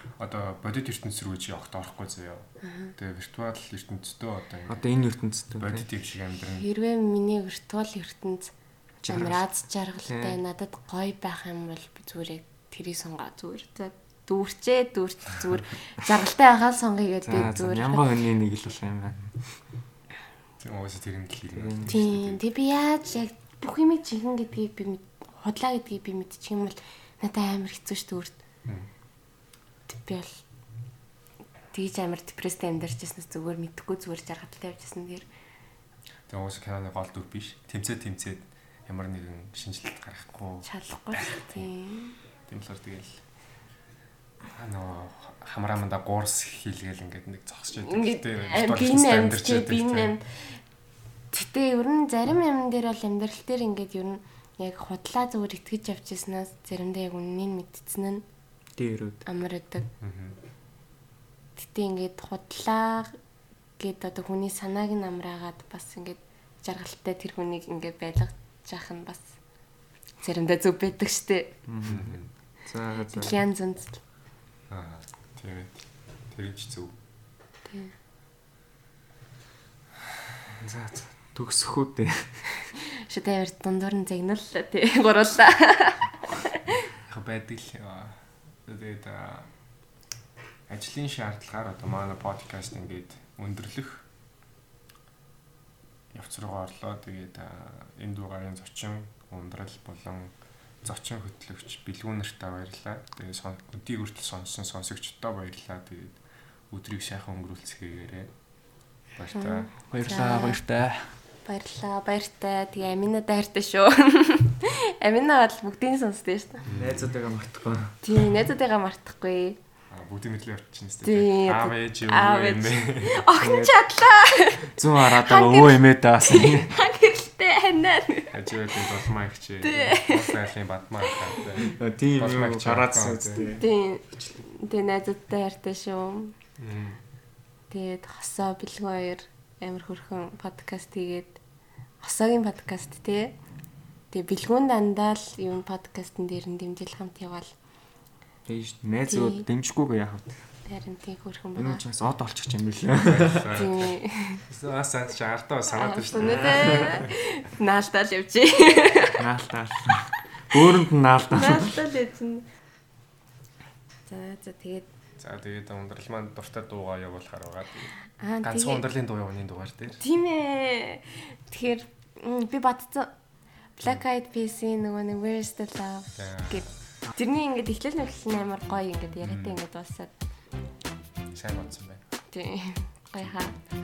одоо бодит ертөнц рүү чи огт орохгүй заяа. Тэгээ виртуал ертөнцтэй одоо ингээд Одоо энэ ертөнцтэй тэ. бодит юм шиг амьдран Хэрвээ миний виртуал ертөнд Жаргал. амираад жаргалтай Тийм. надад гоё байх юм бол би зүгээр яг тэрийг сонгаа зүгээр. За дүүрчээ дүүрч зүгээр жаргалтай байгаал сонгоё За гэдэг за, зүгээр. мянган хүний нэг л бол юм байна. Тийм уусаа тэр юм дэлхийг нь. Тийм. Тийм. Тэг би яаж яг бүх юм чихэн гэдгийг би мэд худлаа гэдгийг би мэдчих юм бол надад амар хэцүү шүү дүрт. Би бол тэгж амар депресд амьдарчсэнээс зүгээр мэдхгүй зүгээр жаргалтай явжсэн дэр Тэгээ уусаа киноны гол дүр биш. Тэмцээ тэмцээд ямар нэгэн шинжилэлт гаргахгүй. шалахгүй шүү. Тийм. Тийм болохоор тэгэл аа нөө хамрааманда гуурс хийлгээл ингээд нэг зогсож байдаг. Ингээд Гэтэ аим нэг би дурлалцтай нэм амьдарч чи байдаг, би тийм. нэм. Гэтэ ер нь зарим юм дээр бол амьдрал дээр ингээд ер нь яг худлаа зүгээр итгэж явжсэнээс заримдаа яг үннийг мэдтсэн нь Дээрүүд. амар байдаг. Гэтэ ингээд худлаа гэд одоо хүний санааг нь амраагаад бас ингээд жаргалтай тэр хүнийг ингээд байлгажчих нь бас заримдаа зүв байдаг штэ. За за. Тэгэл янз янз л. Аа тийм ээ. Тэр их зүв. Тийм. За за. Төгсөхүү дээ. Шүт амар дундуур нь загнал тий гуруулаа. яг байдаг л аа, тэгээд аа, ажлын шаардлагаар одоо манай подкаст ингээд өндөрлөх явц руугаа орлоо. Тэгээд аа, энэ дугаарыг зочин ундрал болон зочин хөтлөгч Билгүүнартаа баярлалаа. Тэгээд сон- өдийг хүртэл сонссон сонсогчдоо баярлалаа. Тэгээд өдрийг сайхан өнгөрүүлцгээгээрэй. Баярлалаа. Баярлалаа, баяртай. Баярлаа, баяртай. Тэгээ Амина дайртай шүү. Амина бол бүгдийг сонсдээ шүү. Найзуудаа мартахгүй. Тийм, найзуудыгаа мартахгүй. Аа, Бүгдийн мэдлэг явчихна тест. Тий, Аав ээж аав, өвөө ээж. эмээ. Огт чадлаа. Зүүн хараад байгаа өвөө эмээ даасан. Гэрэлтэй ханаа. Ажиотын толмаа ихчээ. Тий. Уусайлын бадмаа хаатай. Э, Тийм Болмаг юм чараадсан үстэй. Тийм. Тэгээ найзуудтай хайртай шүү. Тэгээд хосоо бэлгүй хоёр амар хөрхөн подкаст хийгээд хосоогийн подкаст тий. Тэгээ бэлгүүн дандаа л юм подкастн дээр нь дэмжил хамт яваал. Тэгж найзууд дэмжгүйгээ яах вэ? Харин тий хөрхөн Энэ байна. нь ч бас од олчих юм билээ. Тийм. Асаа чагартаа санаад байна шүү дээ. Үнэтэй. Наалтаал явчих. Наалтаа. Өөрөнд нь наалтаа. Наалтаал явчих. За за тэгээд За тэгээд ундрал маань дуртай дуугаа явуулахаар байгаа. Тэгээд аа Ганцхан ундралын дуу явууны дугаар дээр. Тийм ээ. Тэгэхээр м, би батцсан Black Eyed Peas-ийн нөгөө нэг Where's the Love За. гэдэг. Тэрний ингээд эхлэл нь эхлэн амар гоё ингээд яриатай ингээд дуусаад. Сайн бодсон байна. Тийм. Гоё хаа.